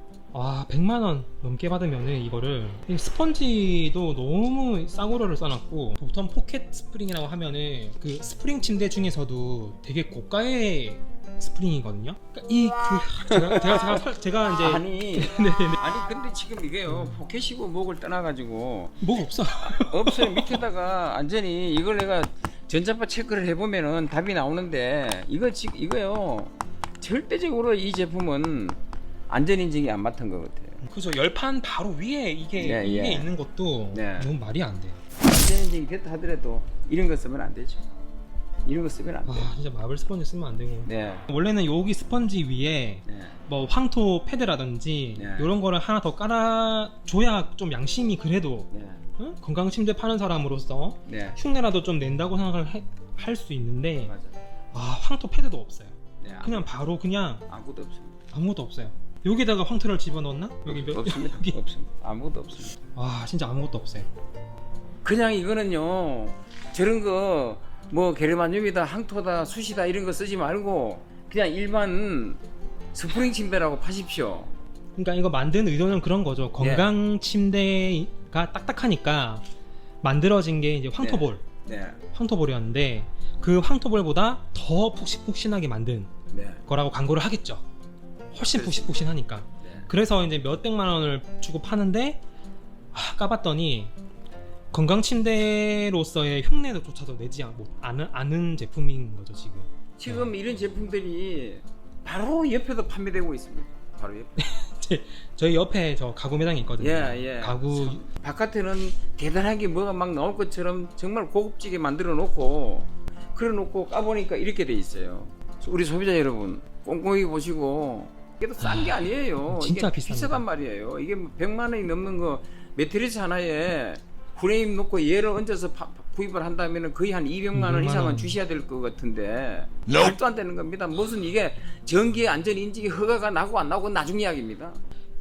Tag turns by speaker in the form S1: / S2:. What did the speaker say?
S1: 와 100만 원 넘게 받으면은 이거를 이 스펀지도 너무 싸구려를 써놨고 보통 포켓 스프링이라고 하면은 그 스프링 침대 중에서도 되게 고가의 스프링이거든요. 그러니까 이그 제가 제가 제가, 설- 제가 이제
S2: 아니.
S1: 네네네.
S2: 아니 근데 지금 이게요 포켓이고 목을 떠나가지고.
S1: 뭐가 없어.
S2: 없어요. 밑에다가 완전히 이걸 내가 전자파 체크를 해보면은 답이 나오는데 이거 지금 이거요. 절대적으로 이 제품은 안전 인증이 안 맡은 것 같아요.
S1: 그죠 열판 바로 위에 이게
S2: 예,
S1: 이게
S2: 예.
S1: 있는 것도
S2: 네.
S1: 너무 말이 안 돼.
S2: 안전 인증이 됐다 하더라도 이런 거 쓰면 안 되죠. 이런 거 쓰면 안 돼요.
S1: 아 진짜 마블 스펀지 쓰면 안 되고.
S2: 네.
S1: 원래는 여기 스펀지 위에
S2: 네.
S1: 뭐 황토 패드라든지
S2: 네.
S1: 이런 거를 하나 더 깔아줘야 좀 양심이 그래도
S2: 네.
S1: 응? 건강 침대 파는 사람으로서
S2: 네.
S1: 흉내라도 좀 낸다고 생각을 할 수 있는데
S2: 맞아.
S1: 아 황토 패드도 없어요.
S2: 네.
S1: 그냥 바로 그냥
S2: 아무것도 없습니다.
S1: 아무것도 없어요. 여기다가 황토를 집어넣나? 여기 몇
S2: 없습니다.
S1: 여기
S2: 없습니다. 아무것도 없습니다.
S1: 와 진짜 아무것도 없어요.
S2: 그냥 이거는요 저런 거 뭐 게르마늄이다 항토다 숯이다 이런 거 쓰지 말고 그냥 일반 스프링 침대라고 파십시오
S1: 그러니까 이거 만든 의도는 그런 거죠.
S2: 네.
S1: 건강 침대가 딱딱하니까 만들어진 게 이제 황토볼,
S2: 네,
S1: 황토볼이었는데 그 황토볼보다 더 푹신푹신하게 만든
S2: 네,
S1: 거라고 광고를 하겠죠. 훨씬. 푹신푹신하니까.
S2: 네.
S1: 그래서 이제 몇 백만 원을 주고 파는데 아, 까봤더니 건강 침대로서의 흉내조차도 내지 못- 않은, 않은 제품인 거죠 지금.
S2: 지금 이런 제품들이 바로 옆에도 판매되고 있습니다 바로 옆에
S1: 저희 옆에 저 가구 매장이 있거든요.
S2: 예, 예.
S1: 가구
S2: 바깥에는 대단하게 뭐가 막 나올 것처럼 정말 고급지게 만들어 놓고 그래 놓고 까보니까 이렇게 돼 있어요 우리 소비자 여러분 꼼꼼히 보시고 이게 싼게 아니에요
S1: 진짜
S2: 이게
S1: 비쌉니다.
S2: 비싸단 말이에요 이게 뭐 100만 원이 넘는 거 매트리스 하나에 프레임 놓고 얘를 얹어서 파- 구입을 한다면 거의 한 200만 원
S1: 200만
S2: 이상은
S1: 원.
S2: 주셔야 될 것 같은데 말도 안 되는 겁니다 무슨 이게 전기 안전 인증이 허가가 나고 안 나고 나중 이야기입니다